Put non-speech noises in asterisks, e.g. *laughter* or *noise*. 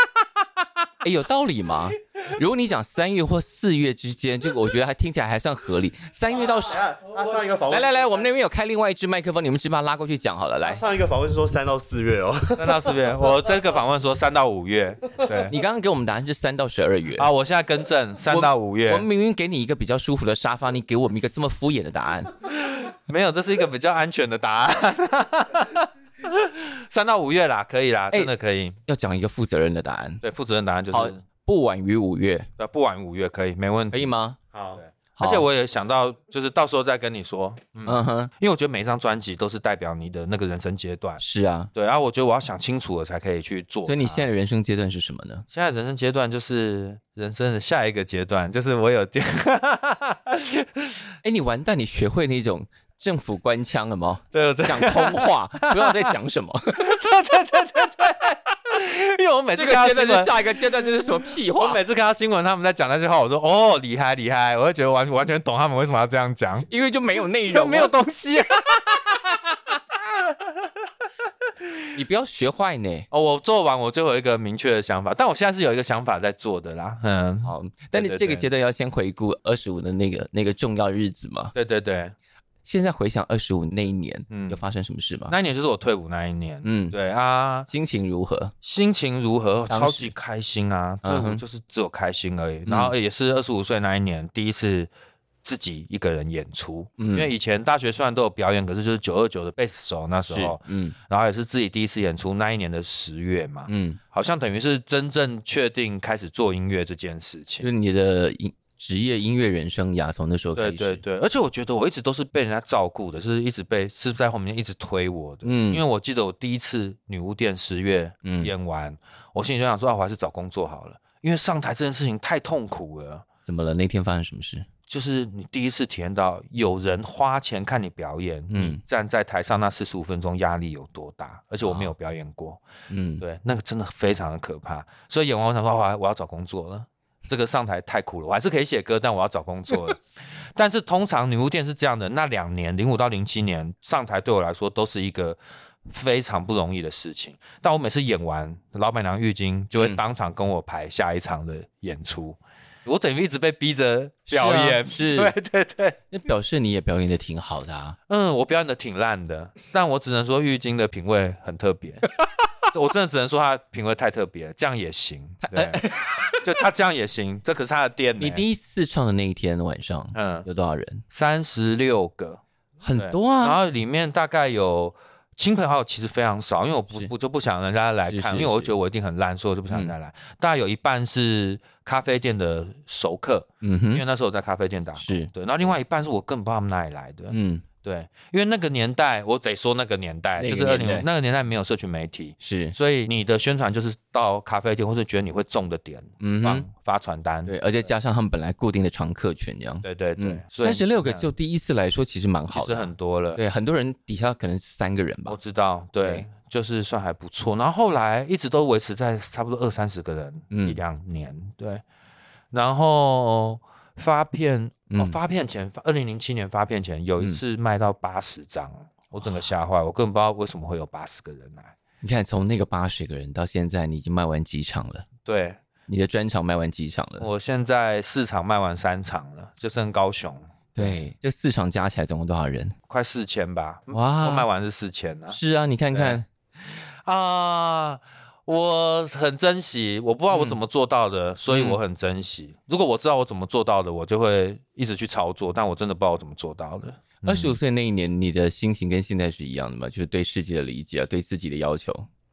哎，有道理吗？如果你讲三月或四月之间，这个我觉得还听起来还算合理。三月到十，下，他上一个访来问，来来，我们那边有开另外一支麦克风，你们直接把它拉过去讲好了。来，上一个访问是说三到四月哦，三到四月。我这个访问说三到五月，对。你刚刚给我们答案是三到十二月。啊，我现在更正，三到五我月们明明给你一个比较舒服的沙发，你给我们一个这么敷衍的答案。 *laughs* 没有，这是一个比较安全的答案。 *laughs* 三到五月啦，可以啦，哎真的可以。要讲一个负责任的答案，对，负责任答案就好是不晚于五月，对，不晚五月可以，没问题。可以吗？ *laughs* 好，好而且，我也想到，就是到时候再跟你说，嗯哼，因为我觉得每一张专辑都是代表你的那个人生阶段。是啊。对，然、后我觉得我要想清楚了才可以去做它。所以你现在的人生阶段是什么呢？现在人生阶段就是人生的下一个阶段，就是我有电，哎，你完蛋，你学会那种政府官腔了 *laughs* 吗？ *laughs* 对我在讲空话，不知道在讲什么。因为我每 *laughs* 次这个阶看到新段是闻，下一个阶段，这是什么屁我话？每次看到新闻他们在讲那些话，我说哦厉害厉害，我就觉得完完全懂他们为什么要这样讲。因为就 *laughs* 没有内就容，没有，东西、啊你不要学坏呢。哦，我做完我就有一个明确的想法，但我现在是有一个想法在做的啦。嗯，好，但你对对这个对阶段要先回顾二十五的那个那个重要日子嘛。对对对，啊现在回想二十五那一年，嗯有发生什么事吗？那一年就是我退伍那一年。嗯，对啊，心情如何？心情如何？当时超级开心啊！退嗯伍哼嗯就是只有开心而已。然后也是二十五岁那一年第一次自己一个人演出，嗯因为以前大学虽然都有表演，可是就是九二九的贝斯手那时是候，，嗯然后也是自己第一次演出。那一年的十月嘛，嗯，好像等于是真正确定开始做音乐这件事情就。是你的音职业音乐人生涯从那时候开对始。对对，而且我觉得我一直都是被人家照顾的，是一直被是在后面一直推我的。嗯因为我记得我第一次女巫店十月嗯演完，我心里就想说，啊，我还是找工作好了，因为上台这件事情太痛苦了。怎么了？那天发生什么事？就是你第一次体验到有人花钱看你表演，嗯嗯，站在台上那四十五分钟压力有多大，而且我没有表演过，嗯，对，那个真的非常的可怕。所以演完我想说，哇，我要找工作了。这个上台太苦了，我还是可以写歌，但我要找工作了。 *laughs* 但是通常女巫店是这样的，那两年零五到零七年上台对我来说都是一个非常不容易的事情。但我每次演完，老板娘浴巾就会嗯当场跟我排下一场的演出，我等于一直被逼着是啊表演。是对对对，那表示你也表演的挺好的啊。嗯，我表演的挺烂的，但我只能说浴巾的品味很特别，我真的只能说他品味太特别了，这样也行， *laughs* 对，就他这样也行，这可是他的店呢、你第一次唱的那一天晚上，嗯有多少人？三十六个，很对多然啊。后里面大概有亲朋好友其实非常少，因为我不是不就不想人家来是看，是因为我是嗯觉得我一定很烂，所以我就不想人家来。大概有一半是咖啡店的熟客，嗯因为哼，那时候我在咖啡店打工，是，对，然后另外一半是我根本不知道他们哪里来的，嗯，对，因为那个年代，我得说那个年代，那个就是二零年代那个年代没有社群媒体，是，所以你的宣传就是到咖啡店或是觉得你会中的点嗯放、哼，发传单。对，而且加上他们本来固定的常客群，这样。对对对嗯，，三十六个就就第一次来说，其实蛮其好实的很啊。多了。对，很多人底下可能三个人吧我。知道，对，对就是算还不错。然后后来一直都维持在差不多二三十个人、嗯一两年，对。然后发片，哦嗯，发片前，二零零七年发片前有一次卖到八十张，我整个吓坏，我根本不知道为什么会有八十个人来。你看从那个八十个人到现在，你已经卖完几场了？对，你的专场卖完几场了？我现在市场卖完三场了，就剩高雄，对，这四场加起来总共多少人？快四千吧。哇嗯我卖完是四千呢。啊是啊，你看看，啊，我很珍惜，我不知道我怎么做到的，所以我很珍惜。如果我知道我怎么做到的，我就会一直去操作，但我真的不知道我怎么做到的。二嗯十五岁那一年，你的心情跟现在是一样的吗？就是对世界的理解啊，对自己的要求